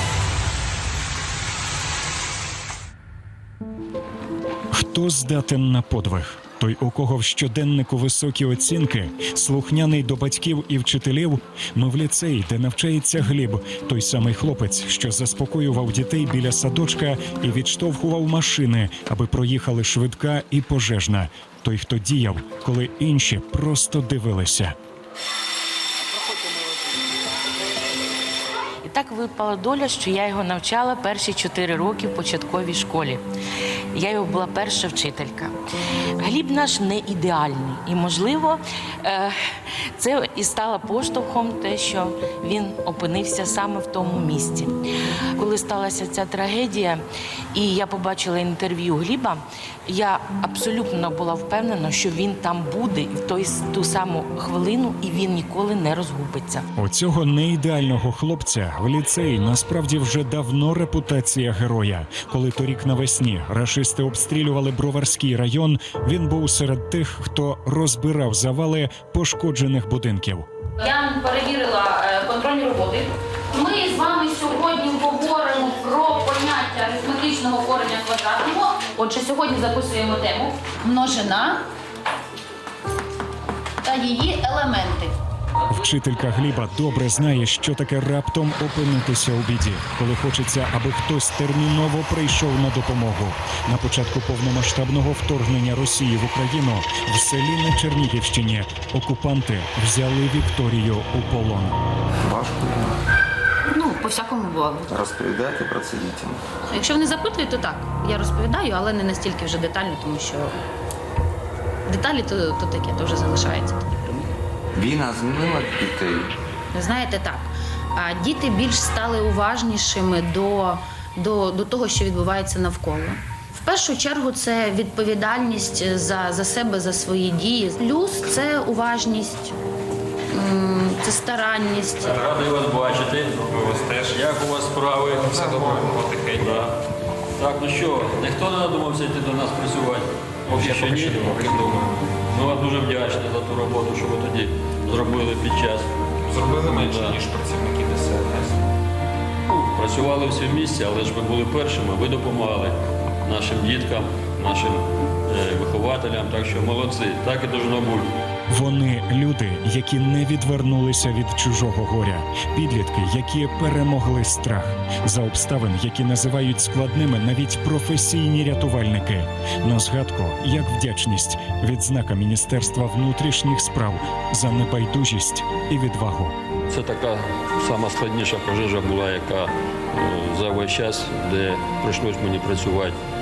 Хто здатен на подвиг? Той, у кого в щоденнику високі оцінки, слухняний до батьків і вчителів, ми в ліцеї, де навчається Гліб, той самий хлопець, що заспокоював дітей біля садочка і відштовхував машини, аби проїхали швидка і пожежна. Той, хто діяв, коли інші просто дивилися. Так випала доля, що я його навчала перші чотири роки в початковій школі. Я його була перша вчителька. Гліб наш не ідеальний. І, можливо, е, це і стало поштовхом те, що він опинився саме в тому місці. Коли сталася ця трагедія, і я побачила інтерв'ю Гліба, я абсолютно була впевнена, що він там буде в той, ту саму хвилину, і він ніколи не розгубиться. У цього неідеального хлопця в ліцеї насправді вже давно репутація героя. Коли торік навесні рашисти обстрілювали Броварський район, він був серед тих, хто розбирав завали пошкоджених будинків. Я перевірила е, контрольні роботи. Ми з вами сьогодні говоримо про поняття арифметичного корення квадратного. Отже, сьогодні записуємо тему множина та її елементи. Вчителька Гліба добре знає, що таке раптом опинитися у біді, коли хочеться, аби хтось терміново прийшов на допомогу. На початку повномасштабного вторгнення Росії в Україну в селі на Чернігівщині окупанти взяли Вікторію у полон. Важко Ну, по всякому бувало. Розповідайте про це дітям. Якщо вони запитують, то так. Я розповідаю, але не настільки вже детально, тому що деталі то, то таке, то вже залишається. Війна змінила дітей. Знаєте, так. Діти більш стали уважнішими до, до, до того, що відбувається навколо. В першу чергу це відповідальність за, за себе, за свої дії. Плюс це уважність, це старанність. Радий вас бачити. вас теж. Як у вас справи? Все добре, потихеньку. Так, ну що, ніхто не надумався йти до нас працювати? Поки що ні. Ми вам дуже вдячні за ту роботу, що ви тоді зробили під час. Зробили менше, Да. ніж працівники ДСНС. Ну, працювали всі в місті, але ж ви були першими, ви допомагали нашим діткам, нашим е, вихователям. Так що молодці, так і должно бути. Вони люди, які не відвернулися від чужого горя, підлітки, які перемогли страх за обставин, які називають складними навіть професійні рятувальники. На згадку, як вдячність, відзнака Міністерства внутрішніх справ за небайдужість і відвагу. Це така сама складніша пожежа була, яка е, за весь час, де прийшлось мені працювати.